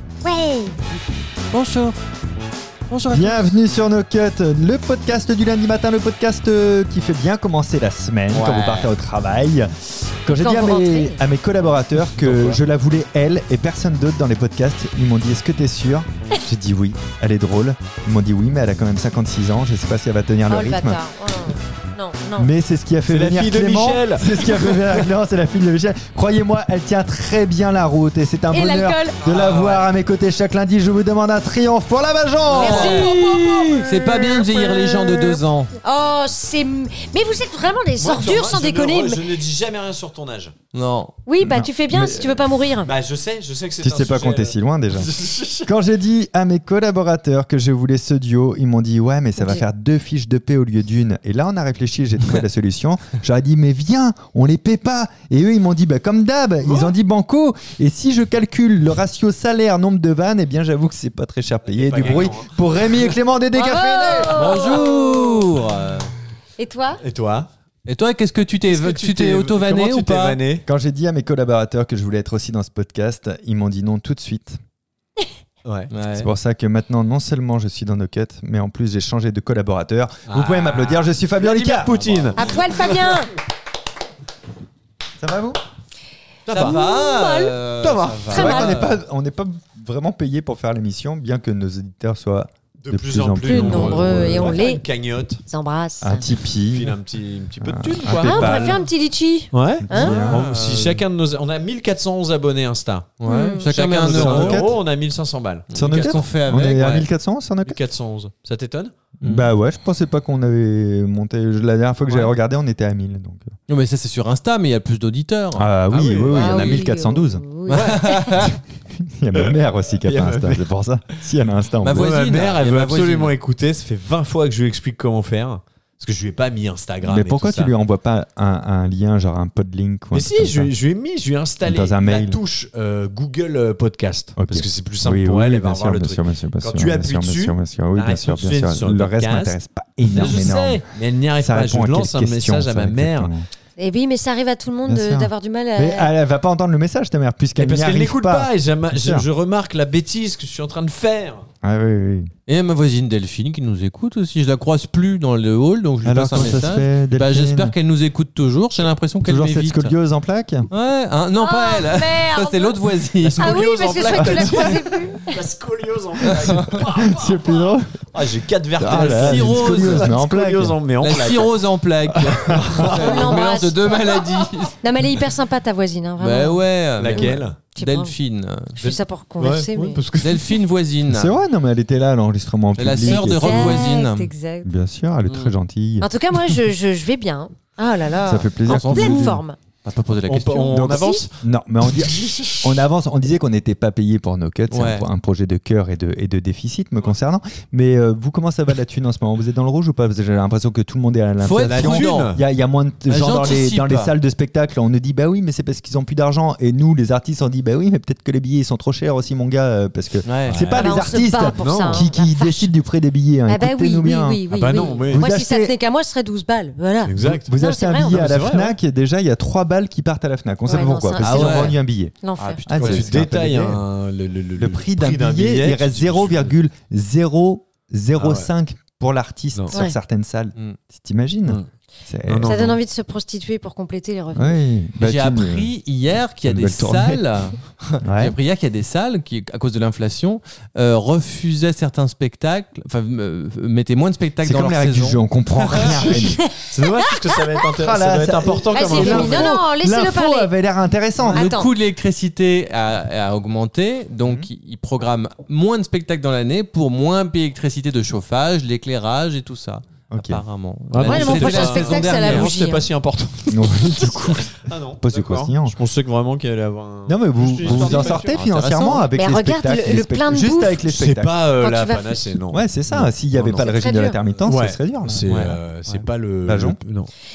Ouais Bonjour. Bonjour à Bienvenue sur No Cut, le podcast du lundi matin, le podcast euh, qui fait bien commencer la semaine quand vous partez au travail. Quand j'ai Quand dit à vous mes, rentrez. à mes collaborateurs que je la voulais elle et personne d'autre dans les podcasts, ils m'ont dit Est-ce que t'es sûr J'ai dit oui, elle est drôle. Ils m'ont dit oui, mais elle a quand même 56 ans, je sais pas si elle va Ah, tenir le Oh le rythme. bâtard Oh. Non, non. Mais c'est ce qui a fait C'est la venir fille de Clément. Michel. C'est ce qui a fait venir Clément, c'est la fille de Michel. Croyez-moi, elle tient très bien la route et c'est un Et bonheur l'alcool de Ah la voir à mes côtés chaque lundi. Je vous demande un triomphe pour la Oh. Bajon. Merci. C'est pas bien de vieillir les gens de deux ans. Oh, c'est... Mais vous êtes vraiment des Moi, sur ordures moi, sans je ne déconner re- je ne dis jamais rien sur ton âge. Non. Oui, bah tu fais bien si tu veux pas mourir. Bah, je sais, je sais que c'est. Tu un sais pas sujet, compter euh, si loin déjà. Quand j'ai dit à mes collaborateurs que je voulais ce duo, ils m'ont dit ouais mais ça va Ok. faire deux fiches de paix au lieu d'une. Et là on a réfléchi, j'ai trouvé la solution. J'aurais dit mais viens, on les paie pas. Et eux ils m'ont dit bah comme d'hab, ils ont dit banco. Et si je calcule le ratio salaire nombre de vannes, eh bien j'avoue que c'est pas très cher payé. pas Du gagnant, bruit hein. Ah pour Rémi et Clément des décaféinés. Bravo Bonjour. Et toi Et toi Et toi, qu'est-ce que tu t'es euh, Est-ce que tu t'es auto-vanné comment tu ou t'es pas vanné Quand j'ai dit à mes collaborateurs que je voulais être aussi dans ce podcast, ils m'ont dit non tout de suite. Ouais. Ouais. C'est pour ça que maintenant, non seulement je suis dans nos quêtes, mais en plus j'ai changé de collaborateur. Vous Ah. pouvez m'applaudir, je suis Fabien Vladimir Licard. Poutine. À poil, Fabien Ça va vous Ça va. euh, Ça va. Très C'est vrai mal. qu'on n'est pas, on n'est pas vraiment payé pour faire l'émission, bien que nos éditeurs soient De, plus en plus, plus nombreux, et on va faire l'est. Une cagnotte. S'embrasse. Ah, un File Tipeee, un petit, un petit peu de un- thunes, Ah. un quoi. Ah, on pourrait Paypal. faire un petit litchi. Ouais. Hein Bien. On- si chacun de nos, on a 1411 abonnés Insta. Ouais. Mmh. Chacun de un nos euro. quatre. euros, on a 1500 balles. Sur nos Qu'est-ce qu'on quêtes fait on Oh, avec est à ouais. 1400 sur nos quêtes 1411. Ça t'étonne Bah ouais, je pensais pas qu'on avait monté. je- La dernière fois que j'avais Ouais. regardé, on était à 1000. Donc. euh. Non, mais ça, c'est sur Insta, mais il y a plus d'auditeurs. Ah, oui, oui, oui, oui, il y en Ah a oui, 1412. oui, oui. Il y a ma mère aussi qui a Il y pas a ma Insta, c'est pour ça. Si elle a Insta, on Ma peut- voisine. ma mère, elle Et veut ma absolument voisine. écouter. Ça fait 20 fois que je lui explique comment faire. Parce que je lui ai pas mis Instagram. Mais et pourquoi tout tu ça. lui envoies pas un, un lien, genre un podlink ou un Mais truc si, comme je, ça lui- je lui ai mis, je lui ai installé Dans un la mail. touche euh, Google euh, Podcast. Ok. Parce que c'est plus simple Oui, pour oui, elle, oui, elle va bien avoir sûr, le bien truc. sûr, bien sûr, bien Quand sûr, tu bien appuies sûr, bien dessus, sûr, bien sûr, oui, la bien sûr, réponse bien vient sûr. sur le Le reste podcast. m'intéresse pas Mais énorme, je énorme. sais, mais elle n'y arrive Ça pas. répond Je à lance un quelques questions, message à ça, ma mère. exactement. Et Eh oui, mais ça arrive à tout le monde Bien de- sûr. d'avoir du mal à... Mais ah, elle va pas entendre le message, ta mère, Mais puisqu'elle parce n'y qu'elle arrive n'écoute pas. pas, et j'ama- Bien je, sûr. je remarque la bêtise que je suis en train de faire. Ah oui, oui, oui. Et ma voisine Delphine qui nous écoute aussi. Je la croise plus dans le hall, donc je lui Alors passe un comment ça se message. fait Bah, Delphine J'espère qu'elle nous écoute toujours. J'ai l'impression qu'elle Toujours cette m'évite. scoliose en plaques Ouais, hein, non, pas Oh, elle. merde. Ça, c'est l'autre voisine. Ah oui, Scoliose parce en que je crois que tu la plaques. croisais plus. La scoliose en plaques. C'est plus drôle. Ah, j'ai quatre Ah vertèbres. là, là, j'ai une cirrhose. scoliose, mais La en plaques. scoliose en mais en La plaques. cirrhose en plaques. Le mélange l'embrasse. de deux maladies. Non, mais elle est hyper sympa, ta voisine. Hein, Bah vraiment. ouais. mais- Laquelle Je sais pas. Delphine. Je fais ça pour converser, Bah, mais... Delphine voisine. C'est vrai, non, mais elle était là à l'enregistrement en C'est public. la sœur de et- Rob. voisine. Exact, exact. Bien sûr, elle est très Mm. gentille. Ah. En tout cas, moi, je, je, je vais bien. Ah là là. Ça fait plaisir. on s'en qu'on Pleine vous- forme. On va pas poser la On, question. on Donc, avance Non, mais on, dit- on avance. On disait qu'on n'était pas payé pour nos cuts. C'est Ouais. un, pro- un projet de cœur et de, et de déficit me concernant. Mais euh, vous, comment ça va la thune en ce moment Vous êtes dans le rouge ou pas Parce que J'ai l'impression que tout le monde est à Faut être l'inflation. prudent. Il y, a, il y a moins de Ah, gens dans les, j'anticipe. dans les salles de spectacle. On nous dit bah oui, mais c'est parce qu'ils ont plus d'argent. Et nous, les artistes, on dit bah oui, mais peut-être que les billets ils sont trop chers aussi, mon gars, euh, parce que Ouais. c'est pas Ah bah, les on se artistes bat pour ça, hein. qui, qui La vache. décident du prix des billets. hein. Ah bah oui, Écoutez-nous oui, oui, bien. oui. Ah bah oui. non, mais- Moi, Vous si ça achetez- tenait qu'à moi, ce serait 12 balles. Voilà. Exact. Vous Non, achetez c'est un vrai, billet on- à la c'est vrai, FNAC et déjà il y a 3 balles qui partent à la FNAC. On sait Ouais, pas non, pourquoi. c'est Parce un- qu'ils ont Ah ouais. vendu un billet. Ah, L'enfer. putain, hein. Ah, Quand ouais. c'est- tu c'était un peu détailles dégueu. un- le, le- le- Le le prix d'un billet, il reste tu- tu- 0,005 pour l'artiste Non. sur Ouais. certaines salles. Mm. T'imagines Mm. C'est- Non, non. Ça donne envie de se prostituer pour compléter les revenus. Oui. Bah, J'ai tu- appris hier qu'il y a une des nouvelle tournée. salles. J'ai Ouais. appris hier qu'il y a des salles qui, à cause de l'inflation, euh, refusaient certains spectacles, enfin, euh, mettaient moins de spectacles C'est dans comme les leur règles du saison. jeu, on comprend rien. Rémi. C'est dommage parce que ça va être, Ah intéressant. là, ça va être ça- important Ah, comme c'est info. fini. Non, non, laissez-le L'info parler. avait l'air intéressante. Le Attends. coût de l'électricité a, a augmenté, donc Mhm. ils ils programment moins de spectacles dans l'année pour moins payer l'électricité de chauffage, l'éclairage et tout ça. Ok. Apparemment. Ah L'année- bon, mon c'était prochain la saison spectacle, c'est à la dernière. bougie. C'était pas si important. Non, du coup, Ah non. Poste de d'accord. croissant. Je pensais que vraiment qu'il allait avoir un. non mais vous Juste une histoire vous, vous de en facture. sortez financièrement Intéressant. avec Mais les regarde spectacles, le- les le plein de spectacles- juste bouffe. avec les C'est spectacles. pas euh, Quand la tu vas- panacée, non. Ouais, c'est ça. S'il n'y Non, avait non. pas C'est le très régime de dur. l'intermittence, Ouais. ça serait dur. là. C'est euh, c'est pas le. Pas Jean le- Non.